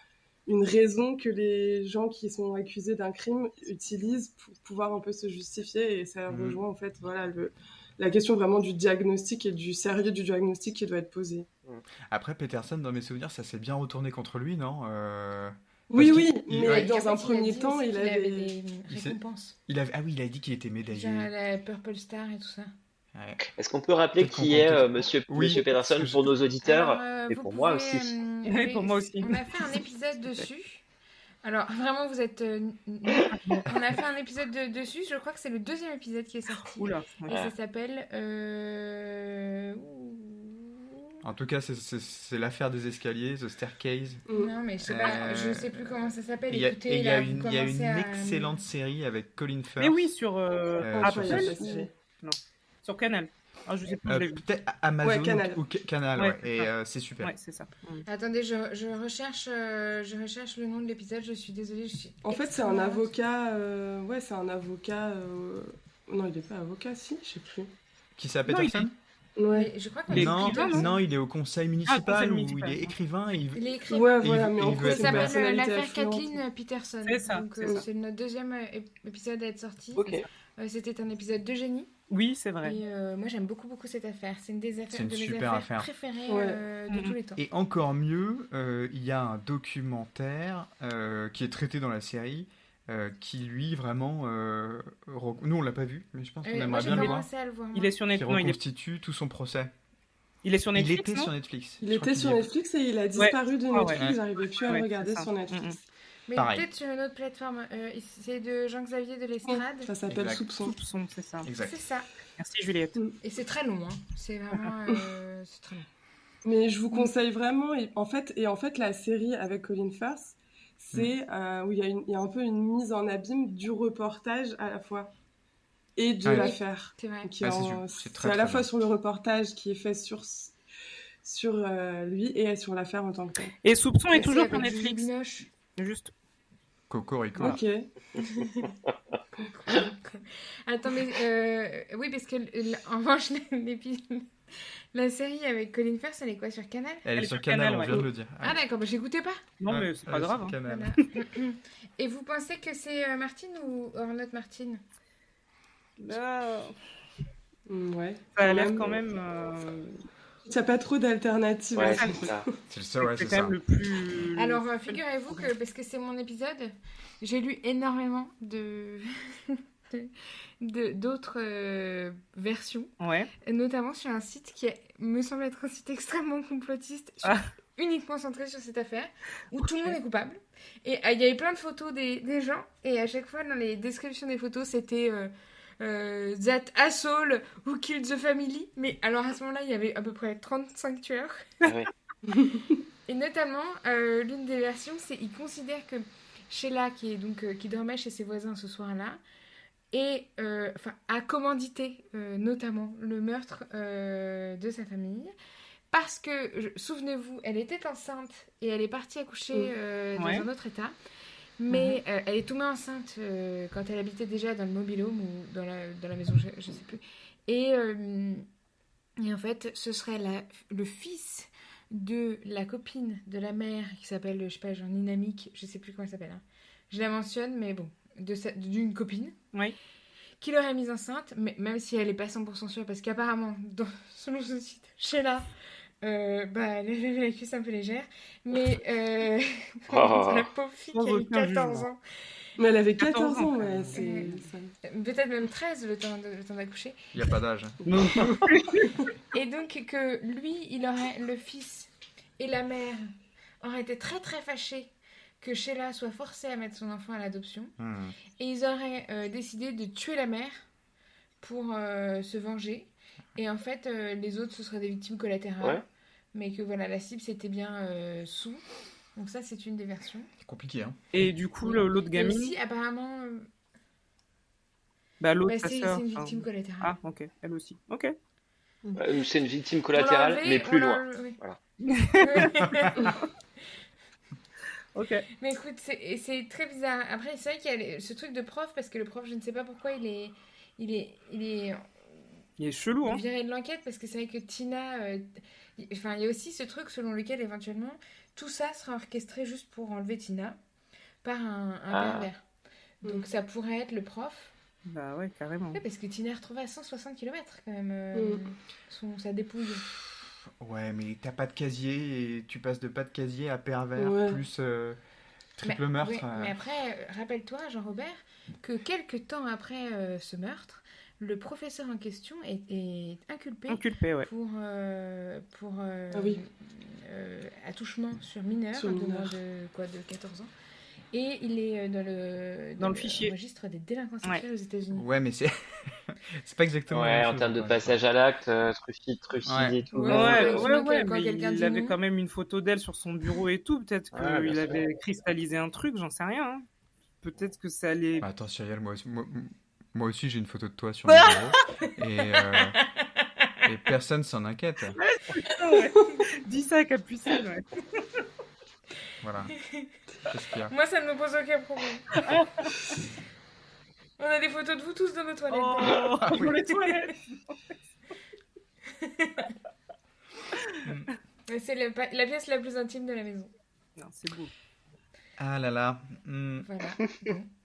une raison que les gens qui sont accusés d'un crime utilisent pour pouvoir un peu se justifier et ça mhm. rejoint en fait voilà le la question vraiment du diagnostic et du sérieux du diagnostic qui doit être posé. Après, Peterson, dans mes souvenirs, ça s'est bien retourné contre lui, non euh, Oui, oui, mais dans un premier temps, il, avait... des récompenses. Il avait... Ah oui, il a dit qu'il était médaillé. la Purple Star et tout ça. Est-ce qu'on peut rappeler qui est euh, Monsieur, Monsieur Peterson pour nos auditeurs euh, et pour moi aussi Oui, pour moi aussi. On a fait un épisode dessus. Alors, vraiment, vous êtes. Euh, on a fait un épisode dessus. Je crois que c'est le deuxième épisode qui est sorti. Oula. Et ça s'appelle. Euh, en tout cas, c'est l'affaire des escaliers, The Staircase. Non, mais je sais, pas, je sais plus comment ça s'appelle. Il y a, une, y a une excellente série avec Colin Firth. Mais oui, sur euh, Apple. Non, sur Canal. Ah, je sais plus, euh, Peut-être Amazon Canal. ou, Canal, ouais. et euh, c'est super. Ouais, c'est ça. Mm. Attendez, je, je recherche, euh, je recherche le nom de l'épisode. Je suis désolée. Je suis en fait, c'est un avocat. ouais, c'est un avocat. Non, il n'est pas avocat, si, je sais plus. Qui s'appelle Peterson Ouais. Je crois non, non, il est au conseil municipal, ah, où il est écrivain. il... il est écrivain. Ouais, voilà, mais il, il s'appelle l'affaire Kathleen Peterson. C'est ça. c'est notre deuxième épisode à être sorti. Ok. C'était un épisode de génie. Oui, c'est vrai. Et euh, moi, j'aime beaucoup, beaucoup cette affaire. C'est une des affaires de mes affaires préférées euh, de tous les temps. Et encore mieux, euh, il y a un documentaire qui est traité dans la série. qui lui vraiment nous on l'a pas vu mais je pense qu'on aimerait bien le voir. il est sur Netflix. Qui reconstitue tout son procès. Il est sur Netflix il était sur Netflix. Il était sur Netflix et il a disparu de Netflix. J'arrivais plus à le regarder sur Netflix Mais Pareil. peut-être sur une autre plateforme. Euh, c'est de Jean-Xavier de l'Estrade. Ça s'appelle Exact. Soupçon. Soupçon, c'est ça. Exact. C'est ça. Merci Juliette. Et c'est très long. Hein. C'est vraiment. euh, c'est très long. Mais je vous conseille vraiment, et en fait, et en fait la série avec Colin Firth, c'est euh, où il y, a y un peu une mise en abîme du reportage à la fois et de Ah l'affaire. C'est Ah, à la fois bien. sur le reportage qui est fait sur sur euh, lui et sur l'affaire en tant que telle. Et Soupçon est toujours Julie Netflix. Juste. Cocorico. Ok. Attends, mais euh, oui, parce que en revanche, l'épisode- la série avec Colin Firth, elle est quoi sur Canal? Elle est Elle sur sur Canal, Canal, on ouais. vient de le dire. Ah d'accord, bah, j'écoutais pas. Non, Ouais, mais c'est pas sur grave. hein. Canal. Voilà. Et vous pensez que c'est euh, Martine ou Ornotte Martine? Ah, Mm, Ouais. Ça a l'air quand même. euh, n'y a pas trop d'alternatives. Ouais, à c'est ça. ouais, C'est c'est quand ça. même le plus. Alors, euh, figurez-vous que, parce que c'est mon épisode, j'ai lu énormément de d'autres euh, versions, Ouais. notamment sur un site qui est- me semble être un site extrêmement complotiste, sur- Ah. uniquement centré sur cette affaire, où tout le monde est coupable. Et euh, il y avait plein de photos des, des gens, et à chaque fois, dans les descriptions des photos, c'était... euh, euh, that asshole who killed the family. Mais alors à ce moment-là, il y avait à peu près 35 tueurs. Ah ouais. Et notamment, euh, l'une des versions, c'est il considère que Sheila, qui, est donc, euh, qui dormait chez ses voisins ce soir-là, et, euh, enfin, a commandité euh, notamment le meurtre euh, de sa famille. Parce que, souvenez-vous, elle était enceinte et elle est partie accoucher euh, dans Ouais. un autre état. Mais euh, elle est tombée enceinte euh, quand elle habitait déjà dans le mobilhome ou dans la, dans la maison, je, je sais plus. Et, euh, et en fait, ce serait la, le fils de la copine de la mère qui s'appelle, je sais pas, genre Ninamik, je sais plus comment elle s'appelle. hein. Je la mentionne, mais bon, d'une copine Oui. qui l'aurait mise enceinte, mais même si elle est pas 100% sûre, parce qu'apparemment, selon ce site, Sheila, euh, bah, elle avait la cuisse un peu légère, mais euh, Oh. la pauvre fille qui avait aucun 14 jugement. ans, Mais elle avait 14 14 ans, ouais. peut-être même 13 le temps de- le temps d'accoucher, Il n'y a pas d'âge. Non. et donc que lui, il aurait, le fils et la mère auraient été très très fâchés que Sheila soit forcée à mettre son enfant à l'adoption, Hmm. et ils auraient euh, décidé de tuer la mère pour euh, se venger. Et en fait, euh, les autres, ce seraient des victimes collatérales. Ouais. Mais que voilà, la cible, c'était bien euh, sous. Donc ça, c'est une des versions. C'est compliqué, hein. Et du coup, l'autre gamine. aussi, apparemment, euh, Bah, l'autre, bah, c'est une victime collatérale. Ah, ok. Elle aussi. Ok. Euh, C'est une victime collatérale, mais plus loin. Voilà. Ok. Mais écoute, c'est très bizarre. Après, c'est vrai qu'il y a ce truc de prof, parce que le prof, je ne sais pas pourquoi il est... Il est, il est Il est chelou, hein. viré de l'enquête parce que c'est vrai que Tina. euh, y- enfin, il y a aussi ce truc selon lequel éventuellement tout ça sera orchestré juste pour enlever Tina par un, un Ah. pervers. Donc ça pourrait être le prof. Bah ouais, carrément. Ouais, parce que Tina est retrouvée à 160 km quand même euh, Mm. son, sa dépouille. Ouais, mais t'as pas de casier et tu passes de pas de casier à pervers Ouais. plus euh, triple mais, meurtre. ouais, euh. mais après, rappelle-toi, Jean-Robert, que quelques temps après euh, ce meurtre, le professeur en question est, est inculpé Inculpé, ouais. pour, euh, pour euh, Ah oui. euh, attouchement sur mineur, Sur de moins mineur. de, quoi, de 14 ans. Et il est dans le, Dans le fichier. registre des délinquants Ouais. sexuels aux États-Unis. Ouais, mais c'est c'est pas exactement. Ouais, en chose, termes de passage à l'acte, euh, trucide, trucide Ouais. et tout. Ouais, Ouais, ouais, ouais, ouais, quand mais il avait quand même une photo d'elle sur son bureau et tout. Peut-être qu'il Ouais, avait cristallisé un truc, j'en sais rien. hein. Peut-être que ça allait. Bah, attends, Cyril, moi aussi, moi, moi aussi j'ai une photo de toi sur mon bureau. et, euh, et personne s'en inquiète. Dis ça à Capucine, ouais. Voilà. Qu'est-ce qu'il y a? Moi, ça ne me pose aucun problème. On a des photos de vous tous dans nos toilettes. Oh, Ah oui. dans les toilettes. C'est la pièce la plus intime de la maison. Non, c'est beau. Ah là là. hmm. Voilà.